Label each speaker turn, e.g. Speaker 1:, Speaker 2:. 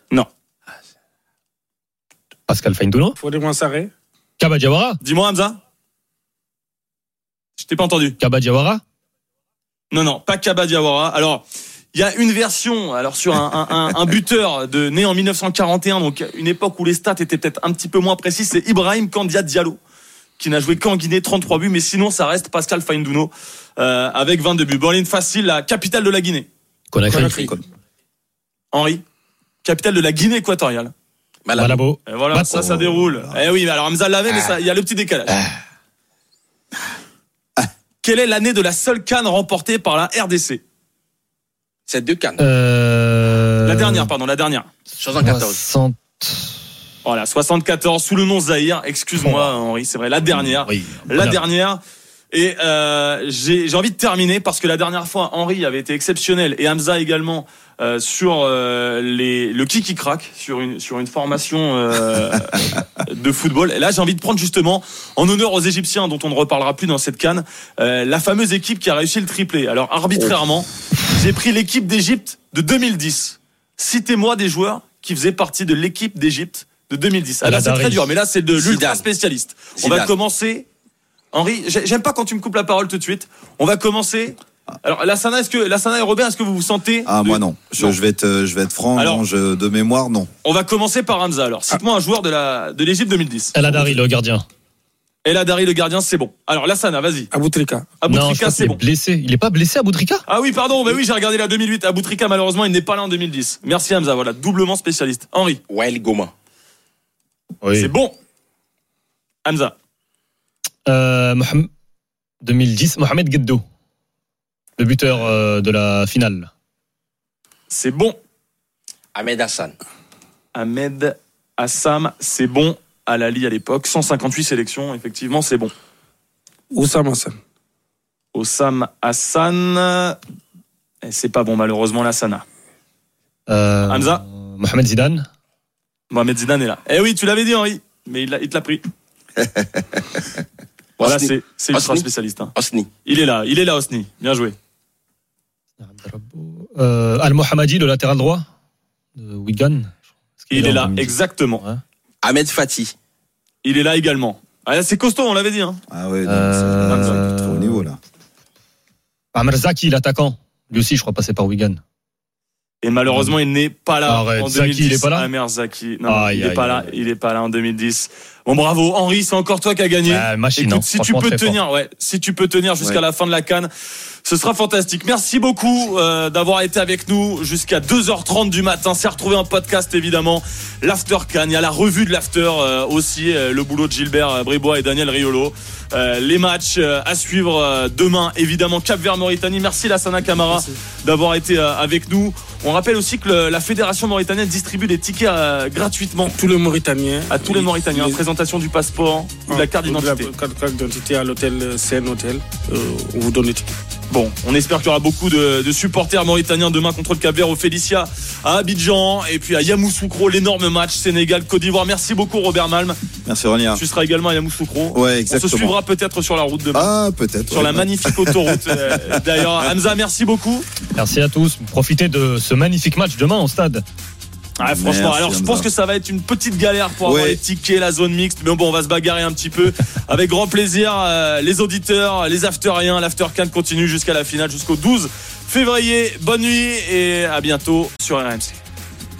Speaker 1: Non.
Speaker 2: Pascal Fainduno.
Speaker 3: Faudrait Mansaré.
Speaker 2: Kaba Diawara.
Speaker 1: Dis-moi Hamza. Je t'ai pas entendu.
Speaker 2: Kaba Diawara.
Speaker 1: Non, non, pas Kaba Diawara. Alors, il y a une version, alors sur un, un- un- buteur de né en 1941, donc une époque où les stats étaient peut-être un petit peu moins précises, c'est Ibrahim Kandia Diallo, qui n'a joué qu'en Guinée, 33 buts, mais sinon ça reste Pascal Fainduno euh, avec 22 buts. Bon, ligne facile, la capitale de la Guinée.
Speaker 2: Conakry.
Speaker 1: Henri, capitale de la Guinée équatoriale.
Speaker 4: Malabo.
Speaker 2: Malabo.
Speaker 1: Et voilà,
Speaker 2: Bat-
Speaker 1: ça, ça déroule. Eh oui, mais alors Hamza l'avait, mais ça- il y a le petit décalage. Quelle est l'année de la seule canne remportée par la RDC
Speaker 4: C'est deux cannes.
Speaker 2: Euh,
Speaker 1: La dernière, pardon, la dernière.
Speaker 4: 74.
Speaker 2: 60.
Speaker 1: Voilà, 74 sous le nom Zahir. Excuse-moi, Henri, c'est vrai, la dernière.
Speaker 2: Oui.
Speaker 1: La dernière. Et euh, j'ai envie de terminer parce que la dernière fois, Henri avait été exceptionnel et Hamza également euh, sur euh, les, le crack sur une sur une formation euh, de football. Et là, j'ai envie de prendre justement en honneur aux Égyptiens dont on ne reparlera plus dans cette canne, euh, la fameuse équipe qui a réussi le triplé. Alors arbitrairement, j'ai pris l'équipe d'Égypte de 2010. Citez-moi des joueurs qui faisaient partie de l'équipe d'Égypte de 2010. Ah, là, c'est
Speaker 2: Aladari.
Speaker 1: très dur, mais là, c'est de l'ultra spécialiste. On va commencer. Henri, j'ai- j'aime pas quand tu me coupes la parole tout de suite. On va commencer. Alors, Lassana, est-ce que Lassana et Robert, est-ce que vous vous sentez
Speaker 5: Ah,
Speaker 1: de-
Speaker 5: moi non. Je,
Speaker 1: Non.
Speaker 5: je vais être, euh, je vais être franc.
Speaker 1: Alors-
Speaker 5: non, je- de mémoire, non.
Speaker 1: On va commencer par Hamza. Alors, cite-moi un joueur de la de l'Égypte 2010.
Speaker 2: El Hadari, le gardien.
Speaker 1: Et là, Dari, le gardien, c'est bon. Alors, Lassana, vas-y.
Speaker 3: Aboutrika.
Speaker 1: Aboutrika, c'est
Speaker 2: est
Speaker 1: bon.
Speaker 2: blessé. Il est pas blessé, Aboutrika?
Speaker 1: Ah oui, pardon, mais oui, j'ai regardé la 2008. Aboutrika, malheureusement, il n'est pas là en 2010. Merci Hamza, voilà, doublement spécialiste. Henri,
Speaker 4: Wael Goma.
Speaker 1: c'est bon. Hamza,
Speaker 2: Euh, Mohamed- 2010, Mohamed Gueddou. Le buteur euh, de la finale.
Speaker 1: c'est bon.
Speaker 4: Ahmed Hassan.
Speaker 1: Ahmed Assam, c'est bon. Alali à l'époque, 158 sélections, effectivement, c'est bon.
Speaker 3: Oussam Hassan.
Speaker 1: Osam Hassan, eh, c'est pas bon, malheureusement, Lassana.
Speaker 2: Euh,
Speaker 1: Hamza
Speaker 2: Mohamed Zidane.
Speaker 1: Mohamed Zidane est là. Eh oui, tu l'avais dit, Henri, mais il, te l'a pris. voilà,
Speaker 4: Osni.
Speaker 1: c'est c'est ultra spécialiste. hein.
Speaker 4: Osni.
Speaker 1: Il est là, il est là, Osni. Bien joué.
Speaker 2: Euh, Al-Mohamadi, le latéral droit de Wigan.
Speaker 1: Il est là,
Speaker 2: 2010?
Speaker 1: exactement.
Speaker 4: Ahmed Fati.
Speaker 1: Il est là également. Ah, c'est costaud, on l'avait dit. Hein.
Speaker 5: Ah ouais,
Speaker 2: Euh,
Speaker 5: c'est c'est trop haut niveau là.
Speaker 2: Amr Zaki, l'attaquant. Lui aussi, je crois, passé par Wigan.
Speaker 1: Et malheureusement, il n'est pas là
Speaker 2: Arrête,
Speaker 1: en
Speaker 2: Zaki,
Speaker 1: 2010.
Speaker 2: il est pas là
Speaker 1: Amer Zaki. Non,
Speaker 2: Aïe,
Speaker 1: il est
Speaker 2: aïe,
Speaker 1: pas là.
Speaker 2: aïe.
Speaker 1: Il est pas là en 2010. Bon, bravo, Henri. C'est encore toi qui as gagné.
Speaker 2: Ah, machine,
Speaker 1: Écoute,
Speaker 2: hein,
Speaker 1: si tu peux tenir, ouais, si tu peux tenir jusqu'à
Speaker 5: Ouais.
Speaker 1: la fin de la canne, ce sera fantastique. Merci beaucoup euh, d'avoir été avec nous jusqu'à 2h30 du matin. C'est retrouvé en podcast évidemment. L'after canne, il y a la revue de l'after euh, aussi, euh, le boulot de Gilbert euh, Bribois et Daniel Riolo. Euh, les matchs euh, à suivre euh, demain évidemment Cap Vert Mauritanie. Merci Lassana Camara d'avoir été euh, avec nous. On rappelle aussi que le- la fédération mauritanienne distribue des tickets euh, gratuitement
Speaker 3: Tous les Mauritaniens.
Speaker 1: à tous les Mauritaniens.
Speaker 3: Les-
Speaker 1: Présentation du passeport ou de la carte
Speaker 3: Ah,
Speaker 1: d'identité.
Speaker 3: Carte d'identité à l'hôtel euh, CN Hôtel. Euh, on vous donne les tickets.
Speaker 1: Bon, on espère qu'il y aura beaucoup de, de supporters mauritaniens demain contre le Cap-Vert au Félicia à Abidjan et puis à Yamoussoukro, l'énorme match Sénégal-Côte d'Ivoire. Merci beaucoup Robert Malm.
Speaker 5: Merci Aurélien.
Speaker 1: Tu seras également à Yamoussoukro.
Speaker 5: Ouais,
Speaker 1: On se
Speaker 5: exactement.
Speaker 1: suivra peut-être sur la route demain.
Speaker 5: Ah, peut-être.
Speaker 1: Sur
Speaker 5: ouais.
Speaker 1: la magnifique autoroute. euh, D'ailleurs, Hamza, merci beaucoup.
Speaker 2: Merci à tous. Profitez de ce magnifique match demain au stade.
Speaker 1: Franchement,
Speaker 5: Merci,
Speaker 1: alors je pense que ça va être une petite galère pour avoir
Speaker 5: Ouais.
Speaker 1: les tickets, la zone mixte. Mais bon, on va se bagarrer un petit peu. Avec grand plaisir, euh, les auditeurs, les afteriens, l'after can continue jusqu'à la finale, jusqu'au 12 février. Bonne nuit et à bientôt sur RMC.